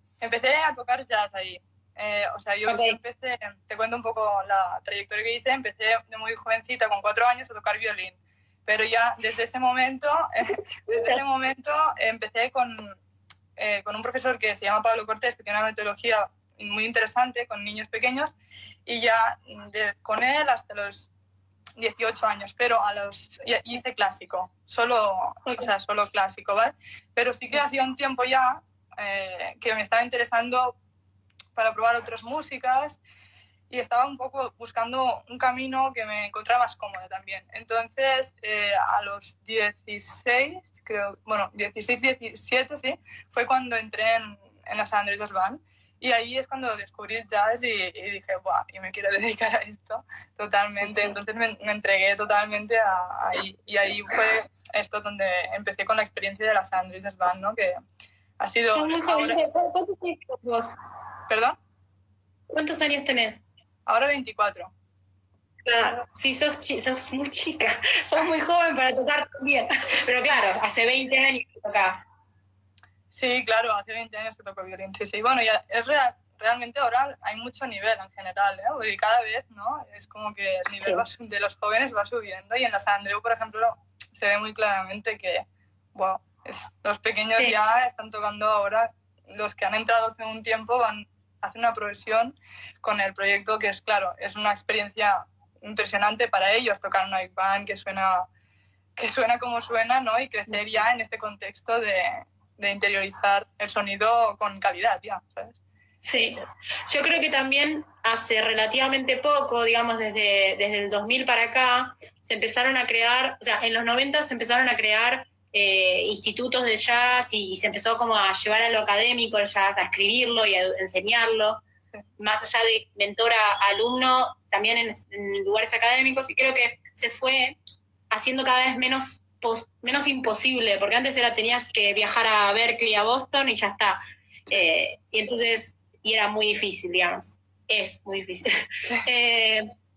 Empecé a tocar jazz ahí. Eh, o sea, yo empecé, te cuento un poco la trayectoria que hice, empecé de muy jovencita, con cuatro años, a tocar violín. Pero ya desde ese momento, desde ese momento empecé con, eh, con un profesor que se llama Pablo Cortés, que tiene una metodología muy interesante con niños pequeños, y ya de- con él hasta los 18 años, pero a los hice clásico, solo, Ok. o sea, solo clásico, ¿vale? Pero sí que hacía un tiempo ya eh, que me estaba interesando para probar otras músicas y estaba un poco buscando un camino que me encontrara más cómodo también. Entonces, eh, a los 16, creo, bueno, 16, 17, sí, fue cuando entré en, en la San Andrés Band. Y ahí es cuando descubrí el jazz y, y dije, ¡buah! Y me quiero dedicar a esto totalmente. Sí. Entonces me, me entregué totalmente a, ahí. Y ahí fue esto donde empecé con la experiencia de la San Andrés Band, ¿no? Que ha sido... Sos muy ahora- joven. ¿Cuántos años tenés vos? ¿Perdón? ¿Cuántos años tenés? Ahora 24. Claro, sí, sos, chi- sos muy chica. Sos muy joven para tocar bien. Pero claro, hace 20 años que tocás. Sí, claro, hace 20 años que toco violín. Sí, sí. Bueno, ya es real, realmente ahora hay mucho nivel en general, ¿eh? Y cada vez, ¿no? Es como que el nivel Sí. va su- de los jóvenes va subiendo y en la San Andreu, por ejemplo, se ve muy claramente que, wow, es- los pequeños Sí. ya están tocando ahora, los que han entrado hace un tiempo van hacen una progresión con el proyecto que es, claro, es una experiencia impresionante para ellos tocar una Big Band que suena, que suena como suena, ¿no? Y crecer ya en este contexto de, de interiorizar el sonido con calidad, ya, ¿sabes? Sí, yo creo que también hace relativamente poco, digamos desde, desde el 2000 para acá, se empezaron a crear, o sea, en los 90 se empezaron a crear eh, institutos de jazz y, y se empezó como a llevar a lo académico el jazz, a escribirlo y a enseñarlo, más allá de mentor a alumno, también en, en lugares académicos, y creo que se fue haciendo cada vez menos, pos- menos imposible, porque antes era tenías que viajar a Berkeley, a Boston y ya está. Eh, y entonces y era muy difícil, digamos. Es muy difícil. Eh,